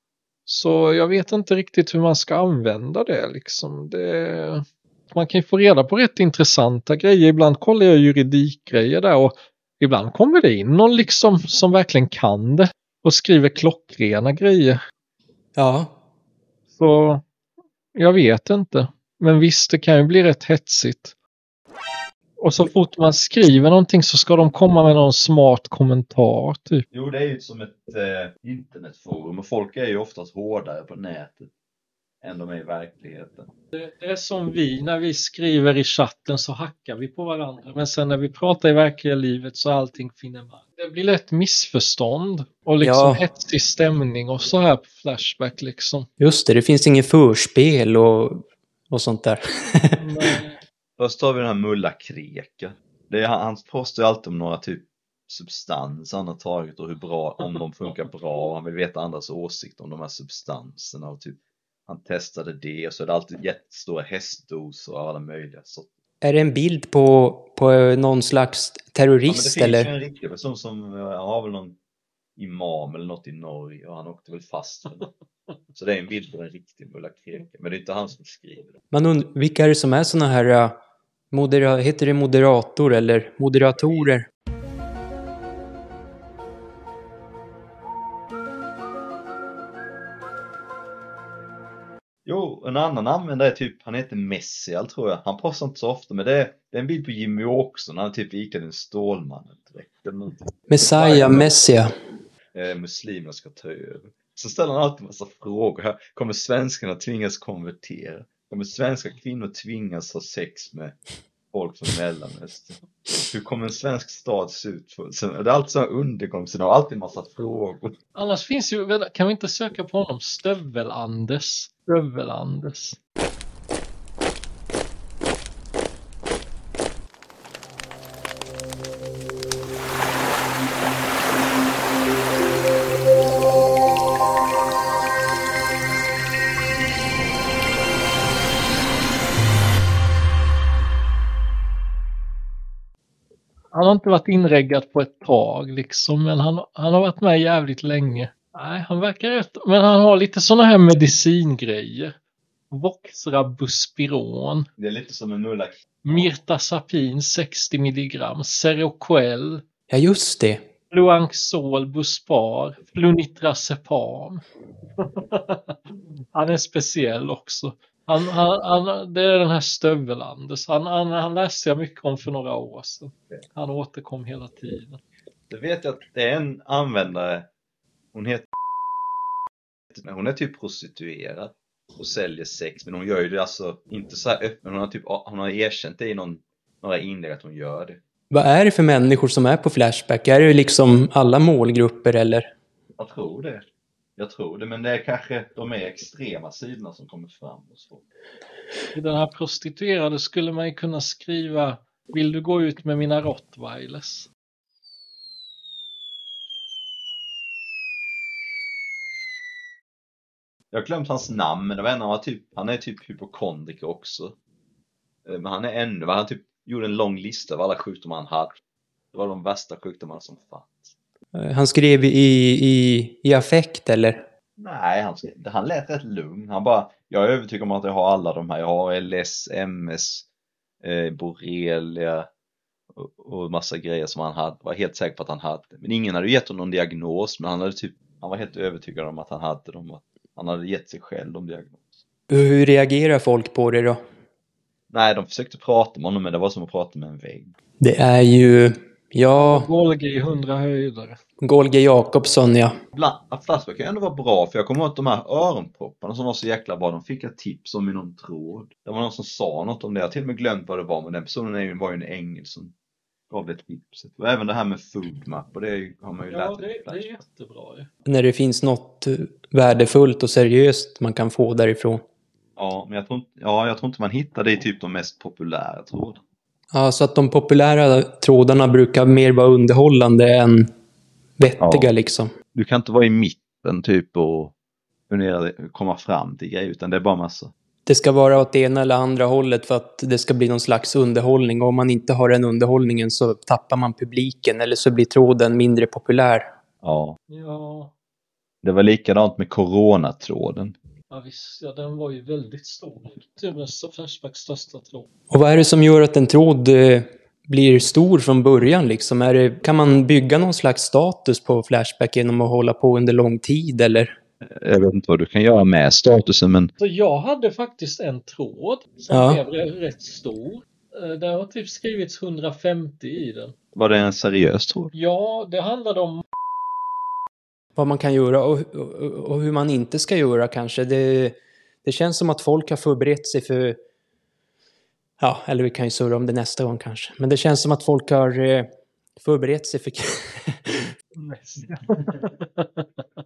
Så jag vet inte riktigt hur man ska använda det liksom. Det... Man kan ju få reda på rätt intressanta grejer. Ibland kollar jag juridikgrejer där och ibland kommer det in någon liksom som verkligen kan det och skriver klockrena grejer. Ja. Så jag vet inte. Men visst, det kan ju bli rätt hetsigt. Och så fort man skriver någonting så ska de komma med någon smart kommentar, typ. Jo, det är ju som ett eh, internetforum och folk är ju oftast hårdare på nätet än de är i verkligheten. Det, det, är som vi, när vi skriver i chatten så hackar vi på varandra. Men sen när vi pratar i verkliga livet så är allting finemang. Det blir lätt missförstånd och liksom ja. hetsig stämning och så här på Flashback liksom. Just det, det finns inget förspel och, och sånt där. Först har vi den här Mulla Kreka. Det är, han postar ju alltid om några typ substans han har tagit och hur bra, om de funkar bra och han vill veta andras åsikter om de här substanserna och typ han testade det och så är det alltid jättestora hästdoser och alla möjliga sorter. Är det en bild på, på någon slags terrorist ja, det eller? finns ju en riktig person som har väl någon imam eller något i Norge och han åkte väl fast det. Så det är en bild på en riktig Mulla men det är inte han som skriver det. Man vilka är det som är såna här, uh, modera, heter det moderator eller moderatorer? En annan användare är typ, han heter Messial tror jag. Han postar inte så ofta, men det är, det är en bild på Jimmy Åkesson. Han är typ iklädd en Stålmannen-dräkt. Messiah, Messia. Eh, muslimerna ska ta över. Så ställer han alltid en massa frågor här. Kommer svenskarna tvingas konvertera? Kommer svenska kvinnor tvingas ha sex med folk från Mellanöstern? Hur kommer en svensk stad se ut? Det är alltid så här undergångsscenario, alltid en massa frågor. Annars finns ju, kan vi inte söka på honom? Stövel-Anders. Stövel-Anders. Varit inreggad på ett tag liksom, men han, han har varit med jävligt länge. Nej, han verkar rätt, men han har lite sådana här medicingrejer. Voxra Buspiron, Det är lite som en mulla. Mirtazapin 60 milligram, Seroquel, Ja, just det. Fluanxol Buspar, Flunitrazepam. han är speciell också. Han, han, han, det är den här Stövel-Anders. Han, han, han läste jag mycket om för några år sedan. Han återkom hela tiden. Det vet jag att det är en användare, hon heter hon är typ prostituerad och säljer sex men hon gör ju det alltså inte så här öppet, hon har typ hon har erkänt det i någon, några inlägg att hon gör det. Vad är det för människor som är på Flashback? Är det liksom alla målgrupper eller? Jag tror det. Jag tror det, men det är kanske de mer extrema sidorna som kommer fram och så. I den här prostituerade skulle man ju kunna skriva Vill du gå ut med mina rottweilers? Jag har glömt hans namn, men det var en han var typ, han är typ hypokondriker också. Eh, Men han är ännu, han typ gjorde en lång lista över alla sjukdomar han hade. Det var de värsta sjukdomarna som fanns. Eh, Han skrev i, i, i affekt eller? Nej, han, han lät rätt lugn. Han bara, jag är övertygad om att jag har alla de här. Jag har LS, MS, eh, borrelia och, och massa grejer som han hade. Var helt säker på att han hade. Men ingen hade gett honom någon diagnos, men han hade typ, han var helt övertygad om att han hade dem. Han hade gett sig själv de diagnos. Hur reagerar folk på det då? Nej, de försökte prata med honom, men det var som att prata med en vägg. Det är ju, ja, Golgi i 100 höjder. Golge Jakobsson ja. Flashback kan ändå vara bra, för jag kommer ihåg att de här öronpropparna som var så jäkla bra, de fick jag tips om i någon tråd. Det var någon som sa något om det, jag har till och med glömt vad det var, men den personen ju- var ju en ängel som gav det tipset. Och även det här med foodmap, och det ju- har man ju Ja, lärt det, sig det på är jättebra ju. När det finns något eh, värdefullt och seriöst man kan få därifrån. Ja, men jag tror, inte, ja, jag tror inte man hittar det i typ de mest populära trådarna. Ja, så att de populära trådarna brukar mer vara underhållande än vettiga Ja. liksom. Du kan inte vara i mitten typ och fundera, komma fram till grejer, utan det är bara massa. Det ska vara åt det ena eller andra hållet för att det ska bli någon slags underhållning. Och om man inte har den underhållningen så tappar man publiken eller så blir tråden mindre populär. Ja. Ja, Det var likadant med coronatråden. Ja visst, ja, den var ju väldigt stor. Turens och Flashbacks största tråd. Och vad är det som gör att en tråd eh, blir stor från början liksom? Är det, kan man bygga någon slags status på Flashback genom att hålla på under lång tid eller? Jag vet inte vad du kan göra med statusen, men Så jag hade faktiskt en tråd som Ja. blev rätt stor. Eh, Det har typ skrivits 150 i den. var det en seriös tråd? Ja, det handlade om vad man kan göra och, och, och hur man inte ska göra kanske. Det, det känns som att folk har förberett sig för... Ja, eller vi kan ju surra om det nästa gång kanske. Men det känns som att folk har eh, förberett sig för...